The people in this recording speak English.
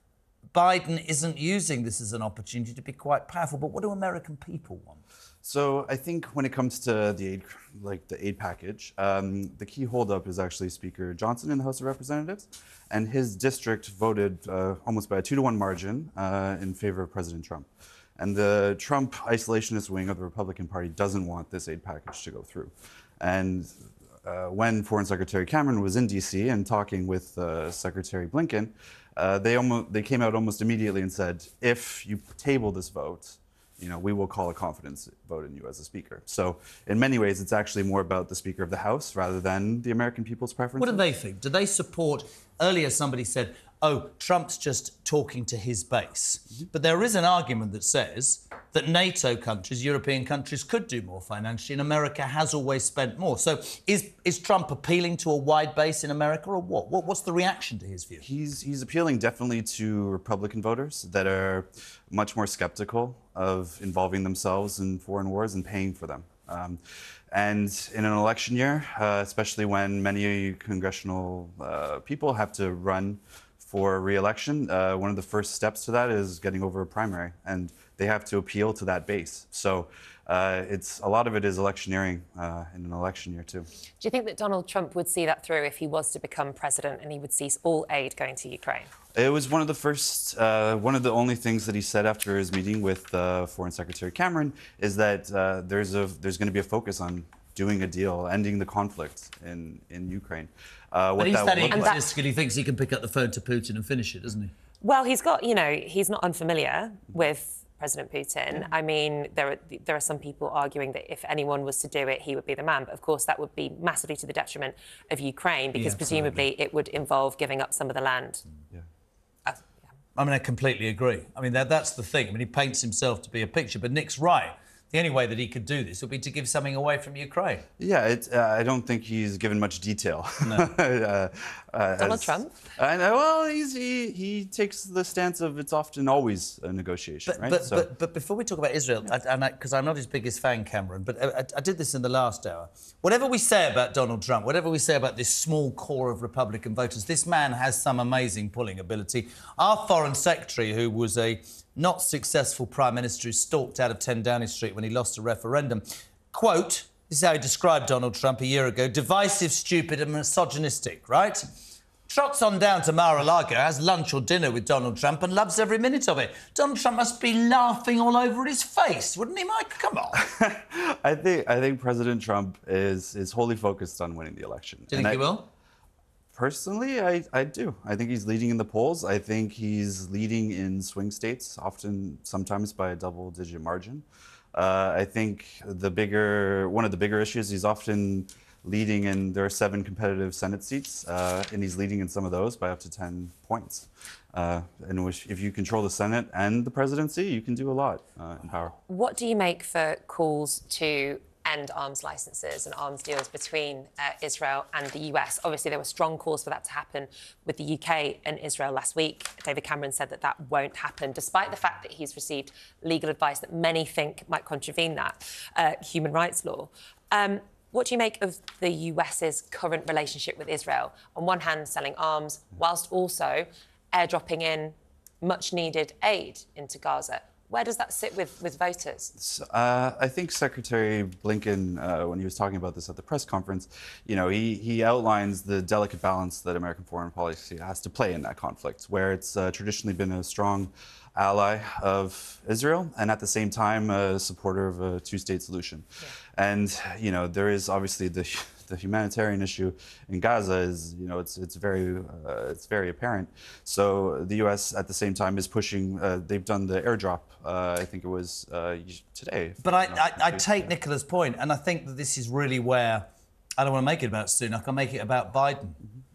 Biden isn't using this as an opportunity to be quite powerful. But what do American people want? So I think when it comes to the aid, like the aid package, um, the key holdup is actually Speaker Johnson in the House of Representatives, and his district voted uh, almost by a two to one margin uh, in favor of President Trump. And the Trump isolationist wing of the Republican Party doesn't want this aid package to go through. And uh, when Foreign Secretary Cameron was in D.C. and talking with uh, Secretary Blinken, uh, they almost they came out almost immediately and said, if you table this vote, you know, we will call a confidence vote in you as a speaker. So in many ways, it's actually more about the Speaker of the House rather than the American people's preference. What do they think? Do they support? Earlier, somebody said, oh, Trump's just talking to his base. But there is an argument that says that NATO countries, European countries, could do more financially, and America has always spent more. So is, is Trump appealing to a wide base in America, or what? what? What's the reaction to his view? He's he's appealing definitely to Republican voters that are much more skeptical of involving themselves in foreign wars and paying for them. Um, and in an election year, uh, especially when many congressional uh, people have to run for re-election, uh, one of the first steps to that is getting over a primary, and they have to appeal to that base. So uh, it's a lot of it is electioneering uh, in an election year too. Do you think that Donald Trump would see that through if he was to become president and he would cease all aid going to Ukraine? It was one of the first, uh, one of the only things that he said after his meeting with uh, Foreign Secretary Cameron is that uh, there's a there's going to be a focus on doing a deal, ending the conflict in in Ukraine. Uh, what But he's that that will look like. egotistical. He thinks he can pick up the phone to Putin and finish it, doesn't he? Well, he's got, you know, he's not unfamiliar with President Putin. I mean, there are there are some people arguing that if anyone was to do it, he would be the man. But of course, that would be massively to the detriment of Ukraine because Yeah, presumably it would involve giving up some of the land. Yeah. Uh, I mean, I completely agree. I mean, that, that's the thing. I mean, he paints himself to be a picture, but Nick's right. The only way that he could do this would be to give something away from Ukraine. Yeah, it, uh, I don't think he's given much detail. uh, uh, Donald as- Trump? I know. Well, he's, he he takes the stance of it's often always a negotiation, But, right? but, So- but, but before we talk about Israel, because I'm not his biggest fan, Cameron, but I, I, I did this in the last hour. Whatever we say about Donald Trump, whatever we say about this small core of Republican voters, this man has some amazing pulling ability. Our foreign secretary, who was a not successful prime minister who stalked out of 10 Downing Street when he lost a referendum, quote, this is how he described Donald Trump a year ago divisive, stupid, and misogynistic, right? Trots on down to Mar-a-Lago, has lunch or dinner with Donald Trump and loves every minute of it. Donald Trump must be laughing all over his face, wouldn't he, Mike? Come on. I think I think President Trump is is wholly focused on winning the election. Do you think And he will? Personally, I, I do. I think he's leading in the polls. I think he's leading in swing states, often, sometimes by a double digit margin. Uh, I think the bigger, one of the bigger issues, he's often leading in, there are seven competitive Senate seats, uh, and he's leading in some of those by up to 10 points. Uh, which, if you control the Senate and the presidency, you can do a lot uh, in power. What do you make for calls to end arms licenses and arms deals between uh, Israel and the US? Obviously, there were strong calls for that to happen with the UK and Israel last week. David Cameron said that that won't happen, despite the fact that he's received legal advice that many think might contravene that uh, human rights law. Um, what do you make of the US's current relationship with Israel? On one hand, selling arms, whilst also airdropping in much needed aid into Gaza. Where does that sit with, with voters? So, uh, I think Secretary Blinken, uh, when he was talking about this at the press conference, you know, he, he outlines the delicate balance that American foreign policy has to play in that conflict, where it's uh, traditionally been a strong ally of Israel and at the same time a supporter of a two-state solution. And you know, there is obviously the the humanitarian issue in Gaza is, you know, it's it's very uh, it's very apparent. So the U.S. at the same time is pushing. Uh, they've done the airdrop. Uh, I think it was uh, today. But I, I, I take Nicola's point, and I think that this is really where I don't want to make it about Sunak. I'll make it about Biden.